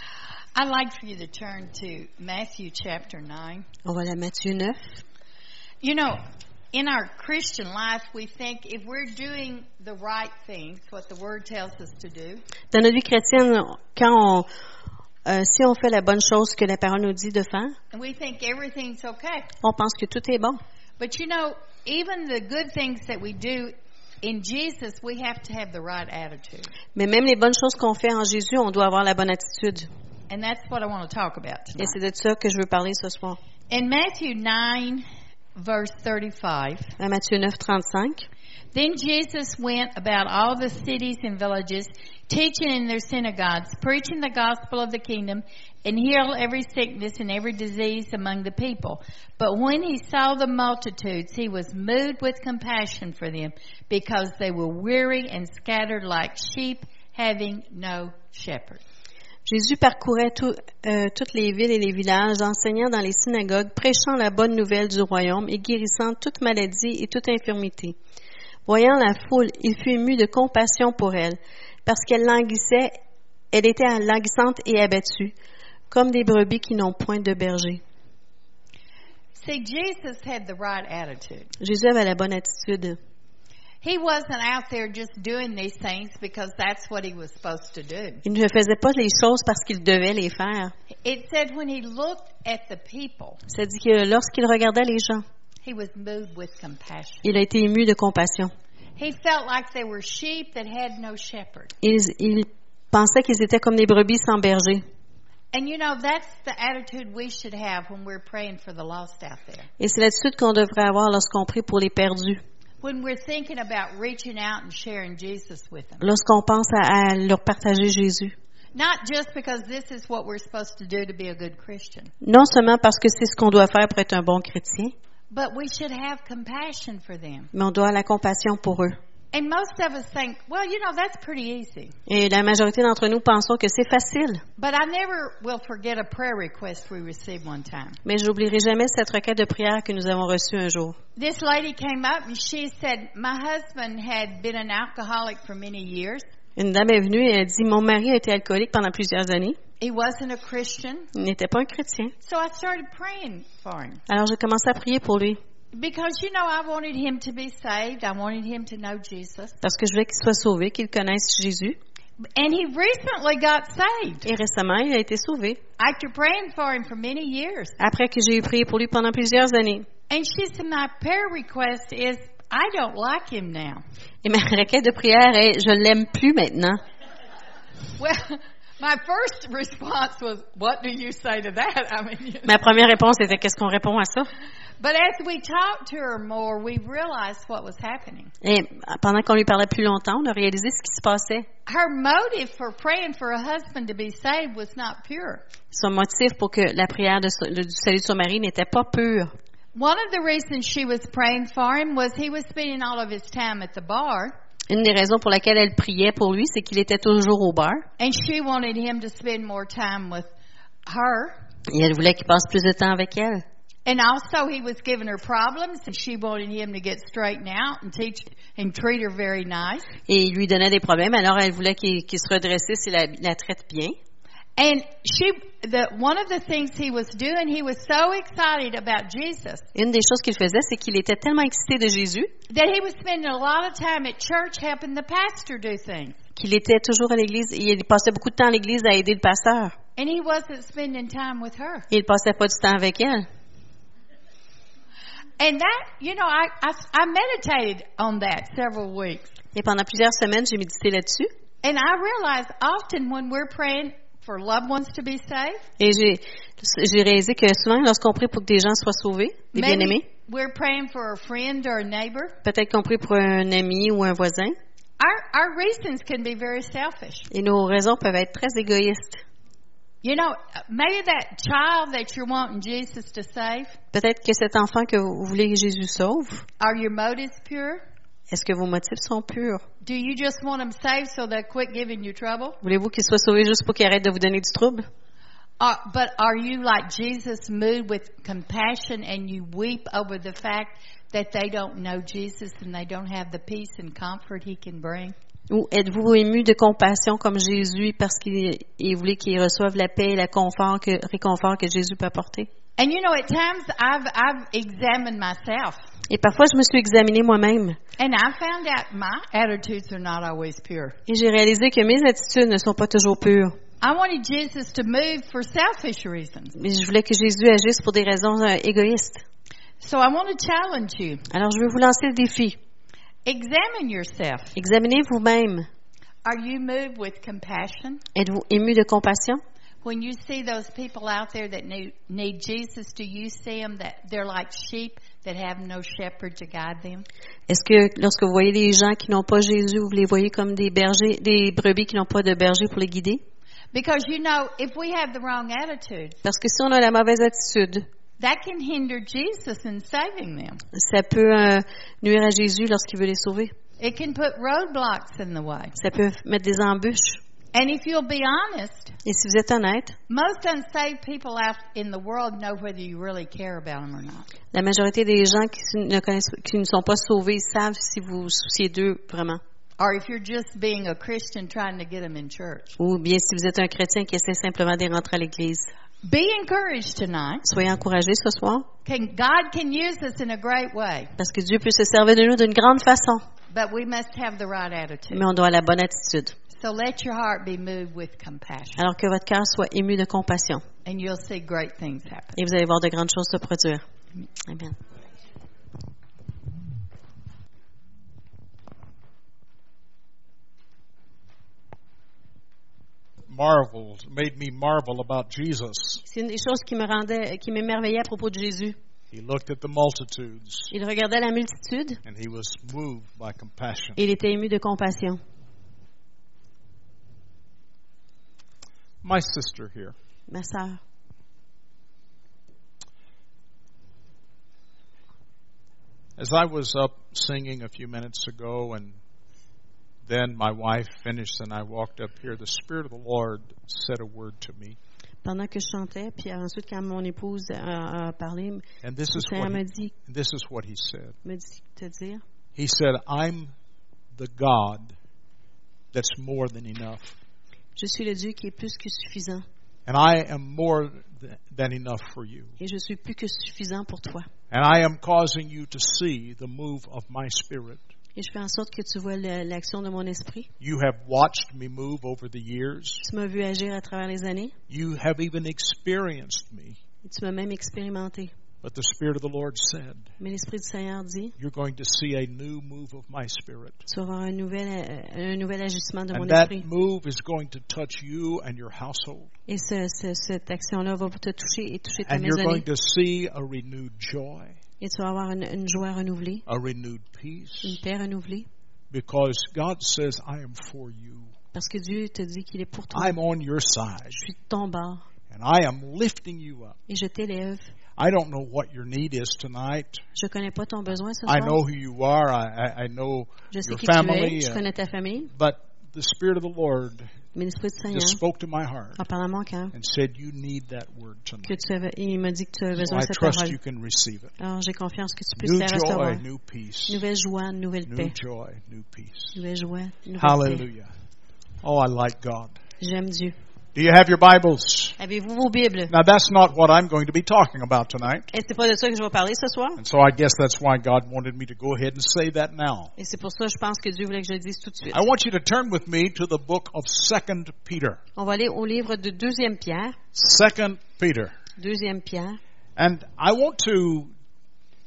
I'd like for you to turn to Matthew chapter 9. On va à Matthieu 9. You know, in our Christian life, we think if we're doing the right things, what the Word tells us to do, Dans notre vie chrétienne, quand on, euh, si on fait la bonne chose que la parole nous dit de faire, and we think everything's okay. on pense que tout est bon. But you know, even the good things that we do in Jesus, we have to have the right attitude. Mais même les bonnes choses qu'on fait en Jésus, on doit avoir la bonne attitude. And that's what I want to talk about Et tonight. c'est de ça que je veux parler ce soir. In Matthew 9, verse 35, À Matthieu 9, 35. Then Jesus went about all the cities and villages, teaching in their synagogues, preaching the gospel of the kingdom, and healed every sickness and every disease among the people. But when he saw the multitudes, he was moved with compassion for them, because they were weary and scattered like sheep, having no shepherd. Jésus parcourait tout- euh, toutes les villes et les villages, enseignant dans les synagogues, prêchant la bonne nouvelle du royaume et guérissant toute maladie et toute infirmité. Voyant la foule, il fut ému de compassion pour elle, parce qu'elle languissait, elle était languissante et abattue, comme des brebis qui n'ont point de berger. See, Jesus had the right attitude. Jésus avait la bonne attitude. He wasn't out there just doing these things because that's what he was supposed to do. Il ne faisait pas les choses parce qu'il devait les faire. It said when he looked at the people, Ça dit que lorsqu'il regardait les gens, He was moved with compassion. il a été ému de compassion. He felt like they were sheep that had no shepherd. Il, il pensait qu'ils étaient comme des brebis sans berger. And you know, that's the attitude we should have when we're praying for the lost out there. Et c'est l'attitude qu'on devrait avoir lorsqu'on prie pour les perdus, When we're thinking about reaching out and sharing Jesus with them. lorsqu'on pense à, à leur partager Jésus. Not just because this is what we're supposed to do to be a good Christian, Non seulement parce que c'est ce qu'on doit faire pour être un bon chrétien, but we should have compassion for them. mais on doit la compassion pour eux. And most of us think, well, you know, that's pretty easy. Et la majorité d'entre nous pensons que c'est facile, But I never will forget a prayer request we received one time. mais je n'oublierai jamais cette requête de prière que nous avons reçue un jour. This lady came up and she said, My husband had been an alcoholic for many years. Une dame est venue et elle dit, mon mari a été alcoolique pendant plusieurs années. He wasn't a Christian. Il n'était pas un chrétien. So I started praying for him Alors j'ai commencé à prier pour lui because, you know, I wanted him to be saved. I wanted him to know Jesus. parce que je voulais qu'il soit sauvé, qu'il connaisse Jésus. And he recently got saved Et récemment, il a été sauvé after praying for him for many years. après que j'ai eu prié pour lui pendant plusieurs années. And she said, My prayer request is, I don't like him now. Et ma requête de prière est je l'aime plus maintenant. Well, my first response was, What do you say to that? I mean, you Ma première réponse était qu'est-ce qu'on répond à ça But as we talked to her more, we realized what was happening. Et pendant qu'on lui parlait plus longtemps, on a réalisé ce qui se passait. Her motive for praying for a husband to be saved was not pure. Son motif pour que la prière de son- le- du salut de son mari n'était pas pure. One of the reasons she was praying for him was he was spending all of his time at the bar, Une des raisons pour laquelle elle priait pour lui, c'est qu'il était toujours au bar and she wanted him to spend more time with her. et elle voulait qu'il passe plus de temps avec elle. And also, he was giving her problems, and she wanted him to get straightened out and teach and treat her very nice. Et il lui donnait des problèmes, alors elle voulait qu'il qu'il se redressisse et la, la traite bien. And she, the one of the things he was doing, he was so excited about Jesus Une des choses qu'il faisait, c'est qu'il était tellement excité de Jésus that he was spending a lot of time at church helping the pastor do things. qu'il était toujours à l'église. Il passait beaucoup de temps à l'église à aider le pasteur. And he wasn't spending time with her. Il passait pas du temps avec elle. And that, you know, I, I, I meditated on that several weeks. Et pendant plusieurs semaines, j'ai médité là-dessus. And I realized often when we're praying for loved ones to be saved, Et j'ai, j'ai réalisé que souvent, lorsqu'on prie pour que des gens soient sauvés, des bien-aimés, maybe we're praying for a friend or a neighbor, peut-être qu'on prie pour un ami ou un voisin, our, our reasons can be very selfish. et nos raisons peuvent être très égoïstes. You know, maybe that child that you're wanting Jesus to save, Peut-être que cet enfant que vous voulez que Jésus sauve, are your motives pure? est-ce que vos motifs sont purs? Do you just want them saved so they'll quit giving you trouble? Voulez-vous qu'il soit sauvé juste pour qu'il arrête de vous donner du trouble? Are, but are you like Jesus, moved with compassion, and you weep over the fact that they don't know Jesus and they don't have the peace and comfort He can bring? Ou êtes-vous ému de compassion comme Jésus parce qu'il il voulait qu'ils reçoivent la paix et le confort que, réconfort que Jésus peut apporter? And you know, at times I've I've examined myself, Et parfois, je me suis examinée moi-même and I found out my attitudes are not always pure. et j'ai réalisé que mes attitudes ne sont pas toujours pures. I wanted Jesus to move for selfish reasons, Mais je voulais que Jésus agisse pour des raisons euh, égoïstes. so I want to challenge you: Alors, je veux vous lancer le défi. examine yourself. Examinez vous-même. Are you moved with compassion Êtes-vous ému de compassion? when you see those people out there that need, need Jesus? Do you see them that they're like sheep that have no shepherd to guide them? Est-ce que lorsque vous voyez des gens qui n'ont pas Jésus, vous les voyez comme des bergers, des brebis qui n'ont pas de berger pour les guider? Because you know, if we have the wrong attitude, Parce que si on a la mauvaise attitude, that can hinder Jesus in saving them. ça peut euh, nuire à Jésus lorsqu'il veut les sauver. It can put roadblocks in the way. Ça peut mettre des embûches. And if you'll be honest, Et si vous êtes honnête, most unsaved people out in the world know whether you really care about them or not. la majorité des gens qui ne, connaissent, qui ne sont pas sauvés savent si vous vous souciez d'eux vraiment. Or if you're just being a Christian trying to get them in church. Ou bien si vous êtes un chrétien qui essaie simplement d'y rentrer à l'Église. Be encouraged tonight. Soyez encouragés ce soir, Can, God can use us in a great way, parce que Dieu peut se servir de nous d'une grande façon. but we must have the right attitude. Mais on doit avoir la bonne attitude. So let your heart be moved with compassion, Alors que votre cœur soit ému de compassion. and you'll see great things happen. Et vous allez voir de grandes choses se produire. Amen. marveled, made me marvel about Jesus. C'est une des choses qui me rendait, qui m'émerveillait à propos de Jésus. He looked at the multitudes Il regardait la multitude and he was moved by compassion. et il était ému de compassion. My sister here, Ma sœur, as I was up singing a few minutes ago and then my wife finished and I walked up here, the Spirit of the Lord said a word to me. pendant que je chantais, puis ensuite quand mon épouse a, a parlé, And this is elle what me he, dit, this is what he said. me dit de te dire, He said, "I'm the God that's more than enough, je suis le Dieu qui est plus que suffisant and I am more th- than enough for you." et je suis plus que suffisant pour toi. And I am causing you to see the move of my spirit. Et je fais en sorte que tu vois le- l'action de mon esprit. You have watched me move over the years. Tu m'as vu agir à travers les années You have even experienced me. et tu m'as même expérimenté. But the Spirit of the Lord said, Mais l'Esprit du Seigneur dit, You're going to see a new move of my spirit. tu vas avoir un nouvel, euh, un nouvel agissement de mon And that esprit. move is going to touch you and your household. Et ce- ce- cette action-là va te toucher et toucher ta And you're maisonnée. going to see a renewed joy, Et tu vas avoir une, une joie renouvelée, a renewed une peace, paix renouvelée, because God says, I am for you. parce que Dieu te dit qu'il est pour toi. I'm on your side, Je suis de ton bord and I am lifting you up. et je t'élève. I don't know what your need is tonight. Je connais pas ton besoin ce I soir. know who you are. I, I, I know Je sais your qui family, tu es, je uh, connais ta famille, But the Spirit of the Lord mais l'Esprit du Seigneur just spoke to my heart en parlant à mon cœur and said, You need that word que tonight. tu avais, il m'a dit que tu avais So besoin I de cette trust you parole. can receive it. Alors j'ai confiance que tu puisses New la joy, recevoir. new peace. Nouvelle joie, nouvelle New paix, joy, new peace. nouvelle joie, nouvelle paix. Hallelujah. Oh, I like God. J'aime Dieu. Do you have your Bibles? Avez-vous vos Bibles? Now, that's not what I'm going to be talking about tonight. Et c'est pas de ça que je vais parler ce soir. And so I guess that's why God wanted me to go ahead and say that now. Et c'est pour ça que je pense que Dieu voulait que je le dise tout de suite. I want you to turn with me to the book of Second Peter. On va aller au livre de Deuxième Pierre. Second Peter. Deuxième Pierre. And I want to